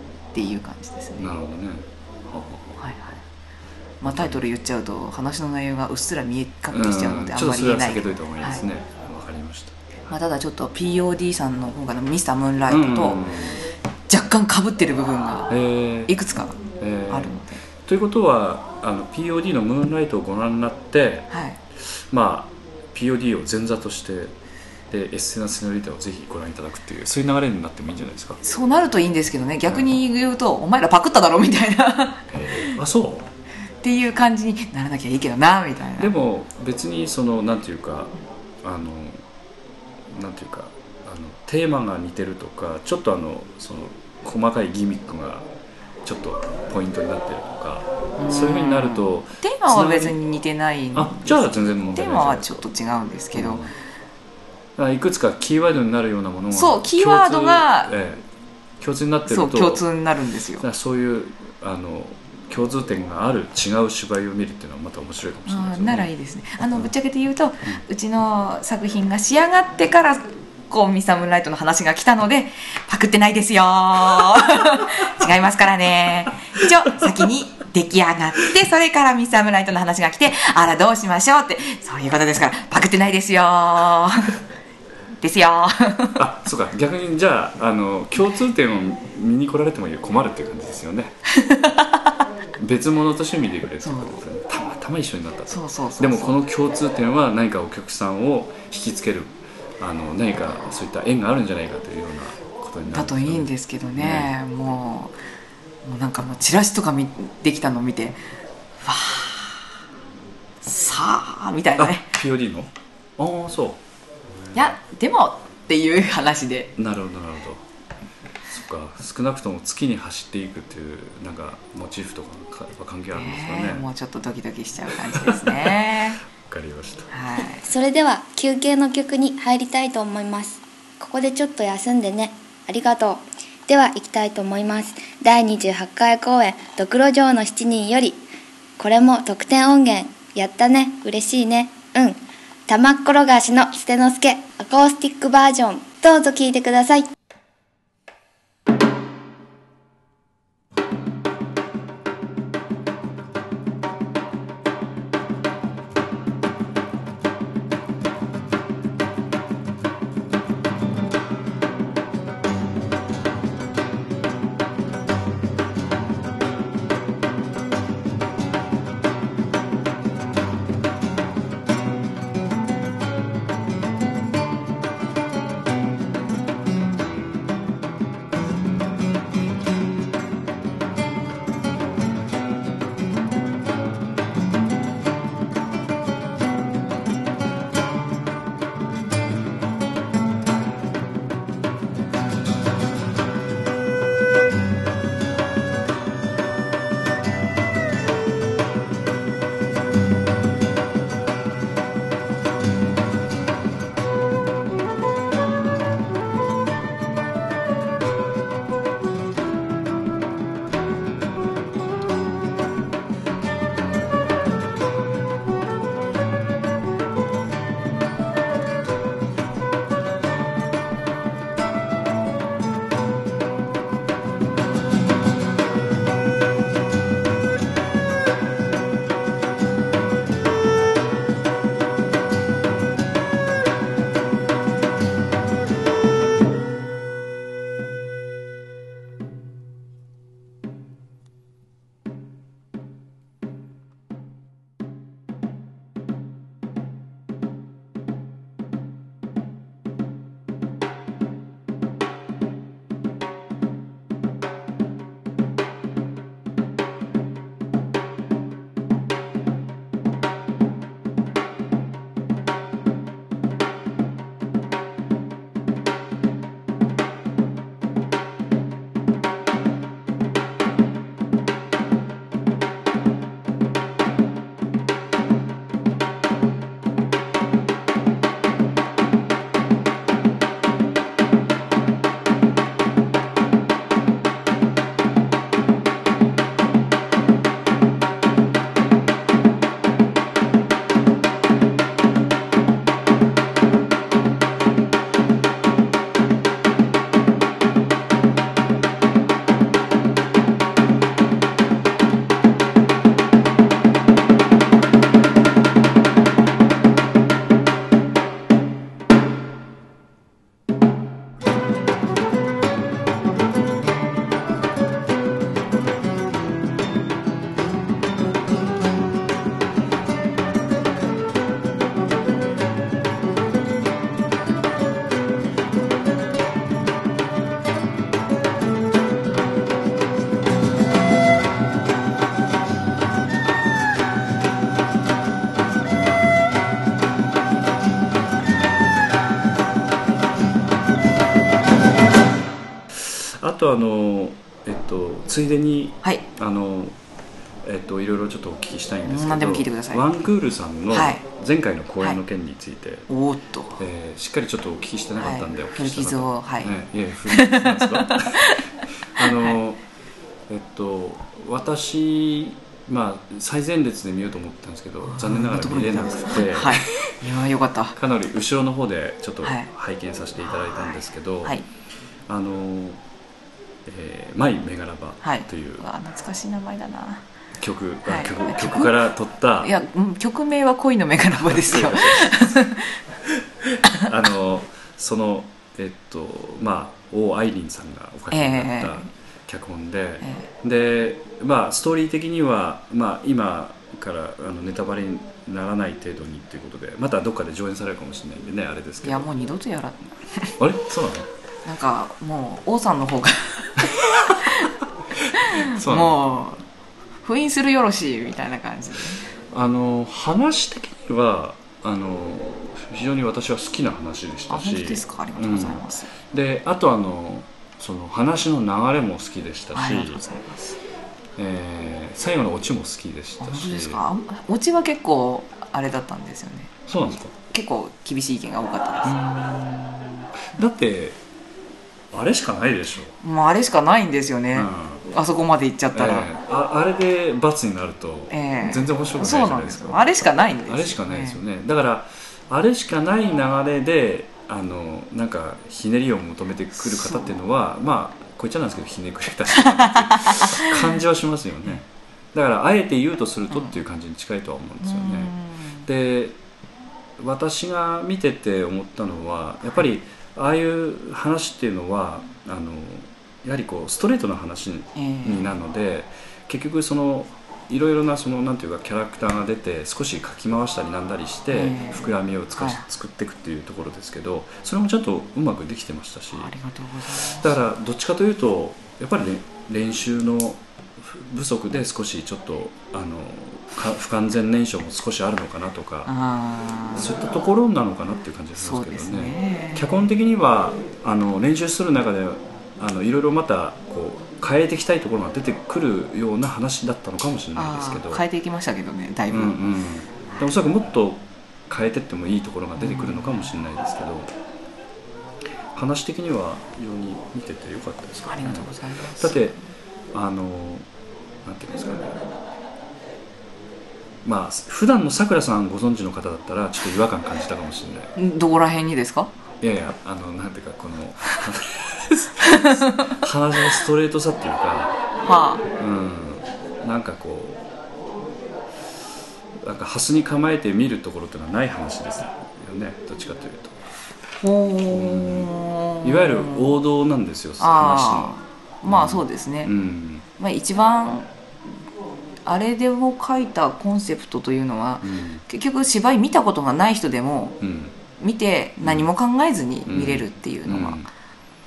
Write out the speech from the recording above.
ていう感じですどねなはいるほどねははいまあタイトル言っちゃうと話の内容がうっすら見えは隠れしちゃうのでんあちんょっまとりそれ言えはない避けといた方がいいですはねわ、かりましたまあ、ただちょっと POD さんの方がのミスタームーンライトうんと若干かぶってる部分がええいくつかええあるので、ということはあの POD の「ムーンライト」をご覧になってはい、まあ、POD を前座としてでエッセナ・セノリータをぜひご覧いただくっていうそういう流れになってもいいんじゃないですか、そう なるといいんですけどね逆に言うと、お前らパクっただろみたいなえーあそうっていう感じにならなきゃいいけどなみたいなでも別にそのなんていうかあのなんていうかあのテーマが似てるとかちょっとあのその細かいギミックがちょっとポイントになってるとかそういうふうになるとテーマは別に似てないんですあじゃあ全然問テ題ーないマはじちゃょっと違うんですけど、うんないいくつかキーワードになるようなものがそうキーワードが共通,、ええ共通になってるそとう共通になるんですよだからそういうあの共通点がある違う芝居を見るっていうのはまた面白いかもしれなあいですーよねならいいですねあのぶっちゃけて言うと、うちの作品が仕上がってからこうミサムライトの話が来たのでパクってないですよ 違いますからね一応先に出来上がってそれからミサムライトの話が来てあらどうしましょうってそういうことですからパクってないですよですよあそうか逆にじゃああの共通点を見に来られても困るっていう感じですよ ね別物と趣味でくれってことですよねたまたま一緒になったそうそうそうそうでもこの共通点は何かお客さんを引きつけるあの何かそういった縁があるんじゃないかというようなことになるだといいんすですけどね、もうもうなんかもうチラシとか見できたの見てわあさあみたいよなねねあ POD のああそいやでもっていう話でうなるほどなるほどそっか少なくとも月に走っていくっていうなんかモチーフとかか関係あるんですかねねもうちょっとドキドキしちゃう感じです ねわかりましたはいそれでは休憩の曲に入りたいと思いますここでちょっと休んでねありがとうでは行きたいと思います第28回公演「ドクロ城の7人」よりこれも特典音源やったね嬉しいねうん玉っころがしの捨ての助アコースティックバージョンどうぞ聴いてください「とあのえっとついでにはいあのえっといろいろちょっとお聞きしたいんですけど何でも聞いてくださいワンクールさんのはい前回の公演の件について、おーっとえーしっかりちょっとお聞きしてなかったんで、はいお聞きしたか古傷をったはいええいえ古傷なんです かあの、えっと私まあ最前列で見ようと思ったんですけど残念ながら見れなくて、はいいやーよかったかなり後ろの方でちょっとはい拝見させていただいたんですけど、はいあのえーマイメガラはバいといううわ懐かしい名前だな曲、はいあ曲はい曲から取っ たいや、うん、曲名は恋のメガラバですよあのそのえっとまあ王愛林さんがお書きになったええ脚本で、 えでまあストーリー的にはまあ今からあのネタバレにならない程度にっていうことでまたどっかで上演されるかもしれないんでねあれですいけどやもう二度とやらあれそうなのなんかもう王さんの方がそうなのもう封印するよろしいみたいな感じであの話的にはあの非常に私は好きな話でしあたし本当ですかありがとうございます、であとあのその話の流れも好きでしたあしりがとうございますえー最後のオチも好きでしあた本し当ですかあオチは結構あれだったんですよねそうなんですか結構厳しい意見が多かったです、だってあれしかないでしょ、もうあれしかないんですようねん、あそこまで行っちゃったえら、ーああれで罰になるとええ全然面白くないじそうゃなないんでですすか、よあれしかないんですよあれしかないですよねだからあれしかない流れであのなんかひねりを求めてくる方っていうのはまあこいつなんですけどひねくれた人だなって いう感じはしますよねだからあえて言うとするとっていう感じに近いとは思うんですよね、で私が見てて思ったのはやっぱりああいう話っていうのはあのやはりこうストレートな話にうんええなので結局そのいろいろなそのなんていうかキャラクターが出て少しかき回したりなんだりしてええ膨らみをつかしはい作っていくっていうところですけどそれもちゃんとうまくできてましたしありがとうございますだからどっちかというとやっぱり、ね、練習の不足で少しちょっとあのか不完全燃焼も少しあるのかなとかああそういったところなのかなっていう感じがしまそすうけでどすねね脚本的にはあの練習する中であのいろいろまたこう変えていきたいところが出てくるような話だったのかもしれないですけあどー変えていきましたけどねだいうんぶ、うん、でおそらくもっと変えてってもいいところが出てくるのかもしれないですけど、話的には非常に見ててよかったですかあらねりがとうございますだってあのなんていうんですかねまあ普段のさくらさんご存知の方だったらちょっと違和感感じたかもしれないんどこら辺にですかいやいやあのなんていうかこの 話のストレートさっていうかはうんなんかこうなんかハスに構えて見るところっていうのはない話ですよねどっちかというあほとーいわゆる王道なんですよ話ああまあそうですね、のうんまあ、一番あれでも書いたコンセプトというのは、うん結局芝居見たことがない人でもうん見て何も考えずに見れるっていうのは、うん